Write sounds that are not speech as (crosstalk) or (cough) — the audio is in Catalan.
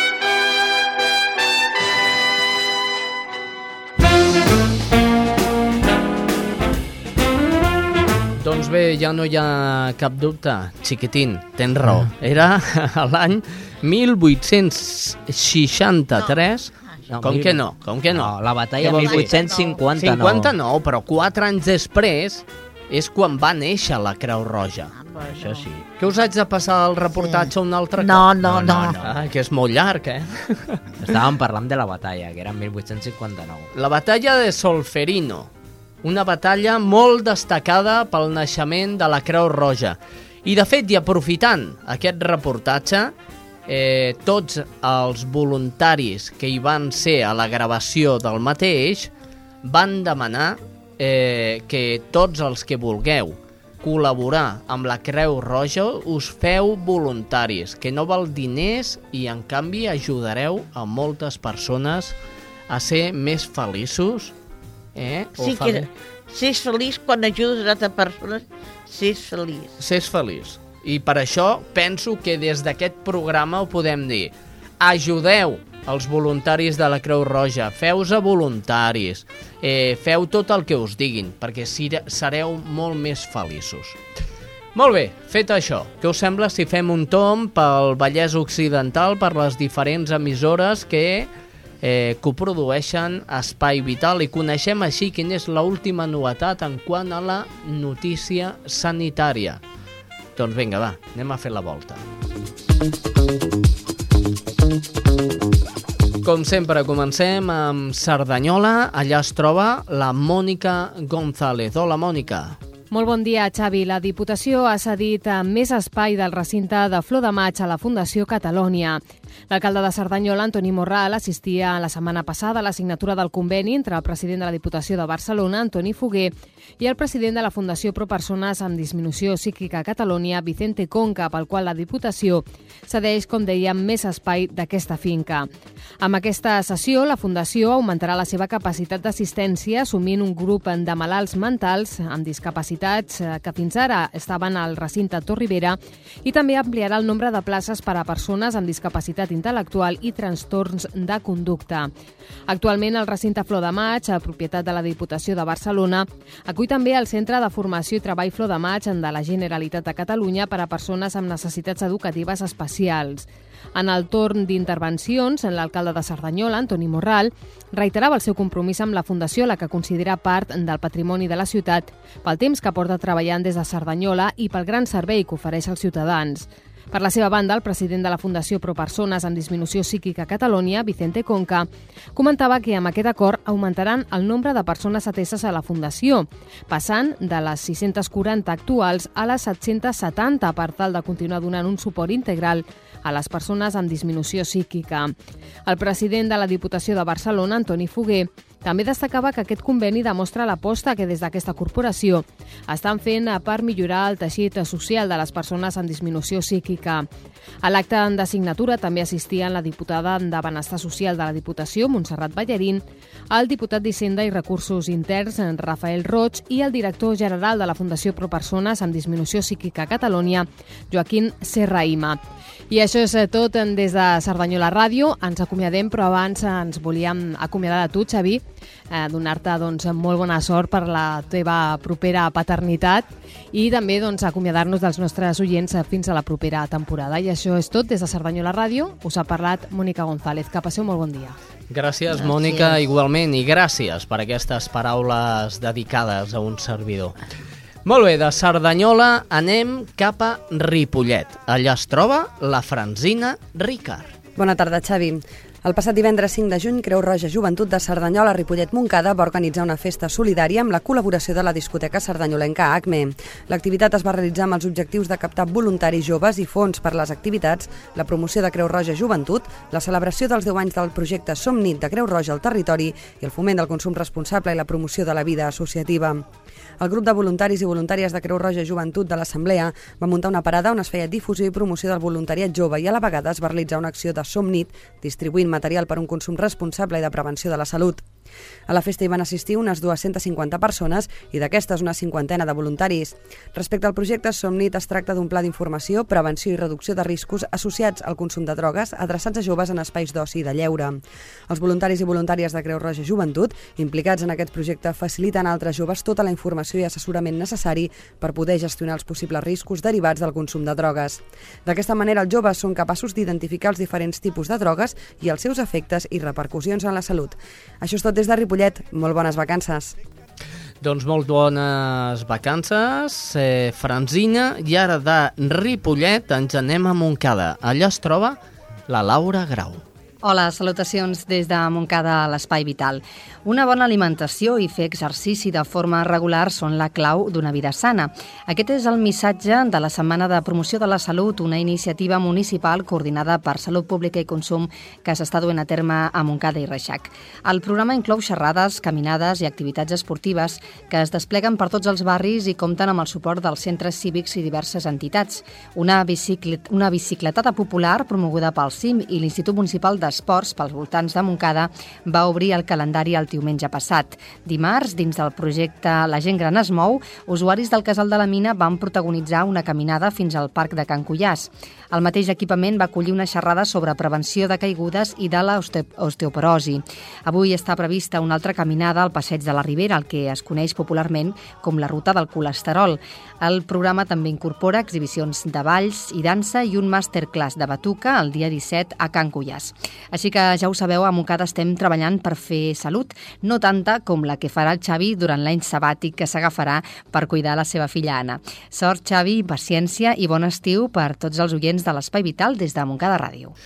Bé, ja no hi ha cap dubte. Xiquitín, tens raó. Era (laughs) l'any 1863. No, Com que no? Com que no? No, la batalla Què vols dir? 1859. 59, però 4 anys després és quan va néixer la Creu Roja. Això sí. Que us haig de passar el reportatge un altre No, cop? no, no. Ah, que és molt llarg, eh? Estàvem parlant de la batalla, que era en 1859. La batalla de Solferino, una batalla molt destacada pel naixement de la Creu Roja. I, de fet, i aprofitant aquest reportatge, eh, tots els voluntaris que hi van ser a la gravació del mateix van demanar eh, que tots els que vulgueu col·laborar amb la Creu Roja us feu voluntaris, que no val diners i en canvi ajudareu a moltes persones a ser més feliços. Eh? Sí que sés feliç quan ajudes a altres persones, sés feliç. Sés feliç. I per això penso que des d'aquest programa ho podem dir. Ajudeu els voluntaris de la Creu Roja, feu-se voluntaris, eh, feu tot el que us diguin, perquè sereu molt més feliços. Molt bé, fet això, què us sembla si fem un tom pel Vallès Occidental, per les diferents emissores que eh, que ho produeixen Espai Vital i coneixem així quina és l'última novetat en quant a la notícia sanitària. Doncs vinga, va, anem a fer la volta. Com sempre, comencem amb Cerdanyola. Allà es troba la Mònica González. Hola, Mònica. Molt bon dia, Xavi. La Diputació ha cedit més espai del recinte de Flor de Maig a la Fundació Catalònia. L'alcalde de Cerdanyola, Antoni Morral, assistia la setmana passada a la signatura del conveni entre el president de la Diputació de Barcelona, Antoni Foguer, i el president de la Fundació Pro Persones amb Disminució Psíquica a Catalunya, Vicente Conca, pel qual la Diputació cedeix, com dèiem, més espai d'aquesta finca. Amb aquesta sessió, la Fundació augmentarà la seva capacitat d'assistència assumint un grup de malalts mentals amb discapacitats eh, que fins ara estaven al recinte Torribera i també ampliarà el nombre de places per a persones amb discapacitat intel·lectual i trastorns de conducta. Actualment, el recinte Flor de Maig, a propietat de la Diputació de Barcelona, acull també el Centre de Formació i Treball Flor de Maig de la Generalitat de Catalunya per a persones amb necessitats educatives especials. En el torn d'intervencions, l'alcalde de Cerdanyola, Antoni Morral, reiterava el seu compromís amb la Fundació, la que considera part del patrimoni de la ciutat, pel temps que porta treballant des de Cerdanyola i pel gran servei que ofereix als ciutadans. Per la seva banda, el president de la Fundació Pro Persones amb Disminució Psíquica a Catalunya, Vicente Conca, comentava que amb aquest acord augmentaran el nombre de persones ateses a la Fundació, passant de les 640 actuals a les 770 per tal de continuar donant un suport integral a les persones amb disminució psíquica. El president de la Diputació de Barcelona, Antoni Foguer, també destacava que aquest conveni demostra l'aposta que des d'aquesta corporació estan fent per millorar el teixit social de les persones amb disminució psíquica. A l'acte de signatura també assistien la diputada de Benestar Social de la Diputació, Montserrat Ballarín, el diputat d'Hisenda i Recursos Interns, Rafael Roig, i el director general de la Fundació Pro Persones amb Disminució Psíquica a Catalunya, Joaquín Serraima. I això és tot des de Cerdanyola Ràdio. Ens acomiadem, però abans ens volíem acomiadar de tu, Xavi, eh, donar-te doncs, molt bona sort per la teva propera paternitat i també doncs, acomiadar-nos dels nostres oients fins a la propera temporada. I això és tot des de Cerdanyola Ràdio. Us ha parlat Mònica González. Que passeu molt bon dia. Gràcies, gràcies, Mònica, igualment, i gràcies per aquestes paraules dedicades a un servidor. Molt bé, de Cerdanyola anem cap a Ripollet. Allà es troba la Franzina Ricard. Bona tarda, Xavi. El passat divendres 5 de juny, Creu Roja Joventut de Cerdanyola Ripollet Moncada va organitzar una festa solidària amb la col·laboració de la discoteca sardanyollenca ACME. L'activitat es va realitzar amb els objectius de captar voluntaris joves i fons per les activitats, la promoció de Creu Roja Joventut, la celebració dels 10 anys del projecte Som Nit de Creu Roja al territori i el foment del consum responsable i la promoció de la vida associativa. El grup de voluntaris i voluntàries de Creu Roja Joventut de l'Assemblea va muntar una parada on es feia difusió i promoció del voluntariat jove i a la vegada es va realitzar una acció de Som Nit, distribuint material per un consum responsable i de prevenció de la salut. A la festa hi van assistir unes 250 persones i d'aquestes una cinquantena de voluntaris. Respecte al projecte Somnit es tracta d'un pla d'informació, prevenció i reducció de riscos associats al consum de drogues adreçats a joves en espais d'oci i de lleure. Els voluntaris i voluntàries de Creu Roja Joventut implicats en aquest projecte faciliten a altres joves tota la informació i assessorament necessari per poder gestionar els possibles riscos derivats del consum de drogues. D'aquesta manera, els joves són capaços d'identificar els diferents tipus de drogues i els seus efectes i repercussions en la salut. Això és tot des de Ripollet. Molt bones vacances. Doncs molt bones vacances, eh, Franzina, i ara de Ripollet ens anem a Montcada. Allà es troba la Laura Grau. Hola, salutacions des de Montcada a l'Espai Vital. Una bona alimentació i fer exercici de forma regular són la clau d'una vida sana. Aquest és el missatge de la Setmana de Promoció de la Salut, una iniciativa municipal coordinada per Salut Pública i Consum que s'està duent a terme a Montcada i Reixac. El programa inclou xerrades, caminades i activitats esportives que es despleguen per tots els barris i compten amb el suport dels centres cívics i diverses entitats. Una, biciclet una bicicletada popular promoguda pel CIM i l'Institut Municipal d'Esports pels voltants de Montcada va obrir el calendari el diumenge passat. Dimarts, dins del projecte La gent gran es mou, usuaris del Casal de la Mina van protagonitzar una caminada fins al Parc de Can Cullàs. El mateix equipament va acollir una xerrada sobre prevenció de caigudes i de l'osteoporosi. Avui està prevista una altra caminada al Passeig de la Ribera, el que es coneix popularment com la Ruta del Colesterol. El programa també incorpora exhibicions de balls i dansa i un masterclass de batuca el dia 17 a Can Cullàs. Així que ja ho sabeu, a Montcada estem treballant per fer salut, no tanta com la que farà el Xavi durant l'any sabàtic que s'agafarà per cuidar la seva filla Anna. Sort, Xavi, paciència i bon estiu per tots els oients de l'Espai Vital des de Montcada Ràdio.